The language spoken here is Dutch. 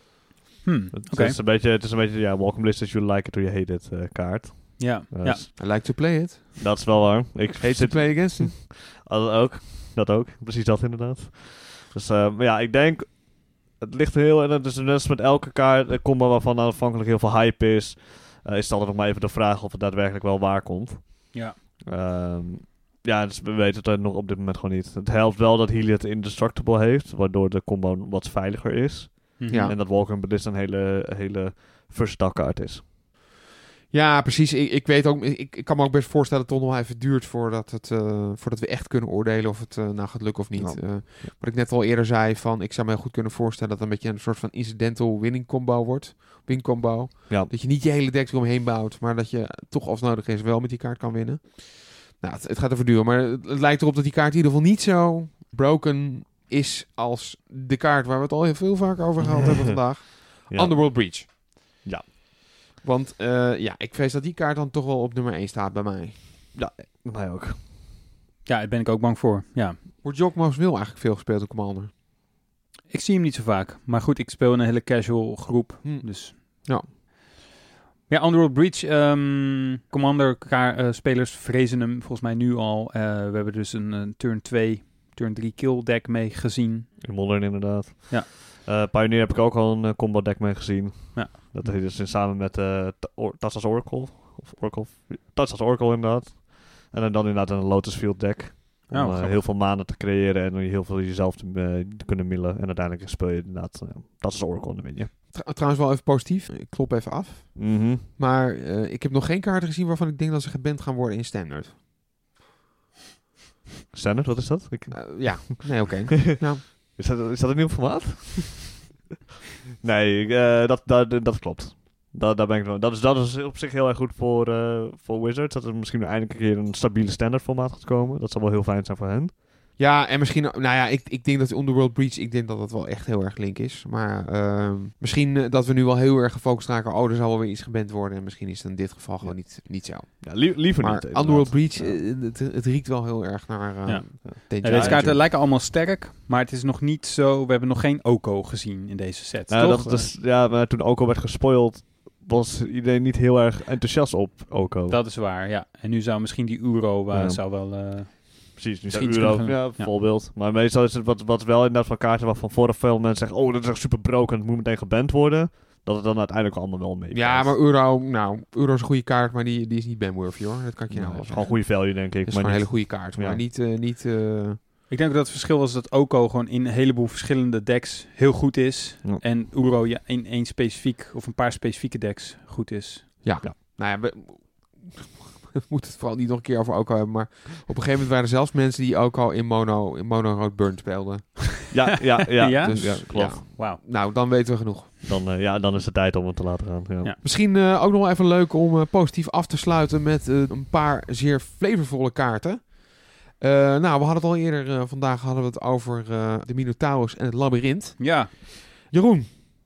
Hm, Het, is een beetje, het is een beetje, ja, Walking Ballista is you like it or you hate it kaart. Ja, Eh, ja. dus I like to play it. Dat is wel waar. Ik Hate to play against it. al- ook. Dat ook. Precies dat inderdaad. Dus eh, maar ja, ik denk... Het ligt er heel... En het is net met elke kaart, een combo waarvan aanvankelijk heel veel hype is... eh, is het altijd nog maar even de vraag of het daadwerkelijk wel waar komt. Ja. Ehm, ja, dus we weten het nog op dit moment gewoon niet. Het helpt wel dat Heliot Indestructible heeft, waardoor de combo wat veiliger is. Mhm. Ja. En dat Walker Ballista een hele, hele verstakkaart is. Ja, precies. Ik, ik weet ook, ik, ik kan me ook best voorstellen dat het nog even duurt voordat, het, eh, voordat we echt kunnen oordelen of het eh, nou gaat lukken of niet. Eh, wat ik net al eerder zei, van ik zou me heel goed kunnen voorstellen dat het een beetje een soort van incidental winning combo wordt. Win combo. Ja. Dat je niet je hele deck eromheen bouwt, maar dat je toch als nodig is wel met die kaart kan winnen. Nou, het, het gaat even duren, maar het, het lijkt erop dat die kaart in ieder geval niet zo broken is als de kaart waar we het al heel veel vaak over gehad hebben vandaag. Ja. Underworld Breach. Ja. Want eh, ja, ik vrees dat die kaart dan toch wel op nummer 1 staat bij mij. Mij ook. ja, daar ben ik ook bang voor. Ja. Wordt Jokmo's wil eigenlijk veel gespeeld in Commander? Ik zie hem niet zo vaak. Maar goed, ik speel in een hele casual groep. Hm. Dus. Ja. Ja, Underworld Breach. ehm, Commander ka- eh, spelers vrezen hem volgens mij nu al. Eh, we hebben dus een, een turn 2, turn 3 kill deck mee gezien. In Modern inderdaad. Ja. Eh, Pioneer heb ik ook al een eh, combo deck mee gezien. Ja. Dat heet dus in- samen met eh Ta- Or- Tassa's Oracle. Of Oracle. Tassa's Oracle inderdaad. En dan, dan inderdaad een Lotus Field deck. Om Oh, eh, heel veel manen te creëren en heel veel jezelf te, eh, te kunnen millen. En uiteindelijk speel je inderdaad, eh, dat is Oracle, dan win je. Tr- trouwens wel even positief. Ik klop even af. Mhm. Maar eh, ik heb nog geen kaarten gezien waarvan ik denk dat ze geband gaan worden in standard. Standard, wat is dat? Ik, Eh, ja, nee, oké. nou, is, dat is dat een nieuw formaat? nee, eh, dat, dat, dat klopt. Dat, daar ben ik, wel- dat, is, dat is op zich heel erg goed voor, eh, voor Wizards. Dat er misschien eindelijk een keer een stabiele standaard formaat gaat komen. Dat zal wel heel fijn zijn voor hen. Ja, en misschien... Nou ja, ik, ik denk dat Underworld Breach... Ik denk dat dat wel echt heel erg link is. Maar ehm, misschien eh, dat we nu wel heel erg gefocust raken. Oh, er zal wel weer iets geband worden. En misschien is het in dit geval gewoon niet, niet zo. Ja, lie- liever Maar niet. inderdaad. Underworld Breach, Ja. eh, het, het riekt wel heel erg naar... eh Ja. Ja, deze kaarten lijken allemaal sterk, maar het is nog niet zo... We hebben nog geen Oko gezien in deze set, toch? dat, dus, ja, maar toen Oko werd gespoild, was iedereen niet heel erg enthousiast op Oko. Dat is waar, ja. En nu zou misschien die Euro eh, Ja. zou wel... Precies, nu zou Euro, ja, ja. voorbeeld. Maar meestal is het wat, wat wel inderdaad van kaarten waarvan vorig veel mensen zeggen, oh, dat is echt super broken, het moet meteen geband worden. Dat het dan uiteindelijk allemaal wel mee. Ja, maar Euro... Nou, Euro is een goede kaart, maar die, die is niet bandworthy hoor. Dat kan ik je nou het wel gewoon goede value, denk ik. Het is maar gewoon een niet- hele goede kaart. Ja. Maar niet... eh, niet eh, Ik denk dat het verschil was dat Oko gewoon in een heleboel verschillende decks heel goed is. Ja. En Uro ja, in één specifiek of een paar specifieke decks goed is. Nou ja, we, we moeten het vooral niet nog een keer over Oko hebben. Maar op een gegeven moment waren er zelfs mensen die Oko in mono, in mono rood burn speelden. Ja, ja, ja. Ja? Dus ja, klopt. ja. Wauw. Nou, dan weten we genoeg. Dan, eh, ja, dan is het tijd om het te laten gaan. Ja. Ja. Misschien eh, ook nog wel even leuk om eh, positief af te sluiten met een paar zeer flavorvolle kaarten. Eh, nou, we hadden het al eerder vandaag hadden we het over eh, de Minotaurus en het labyrint. Ja. Jeroen,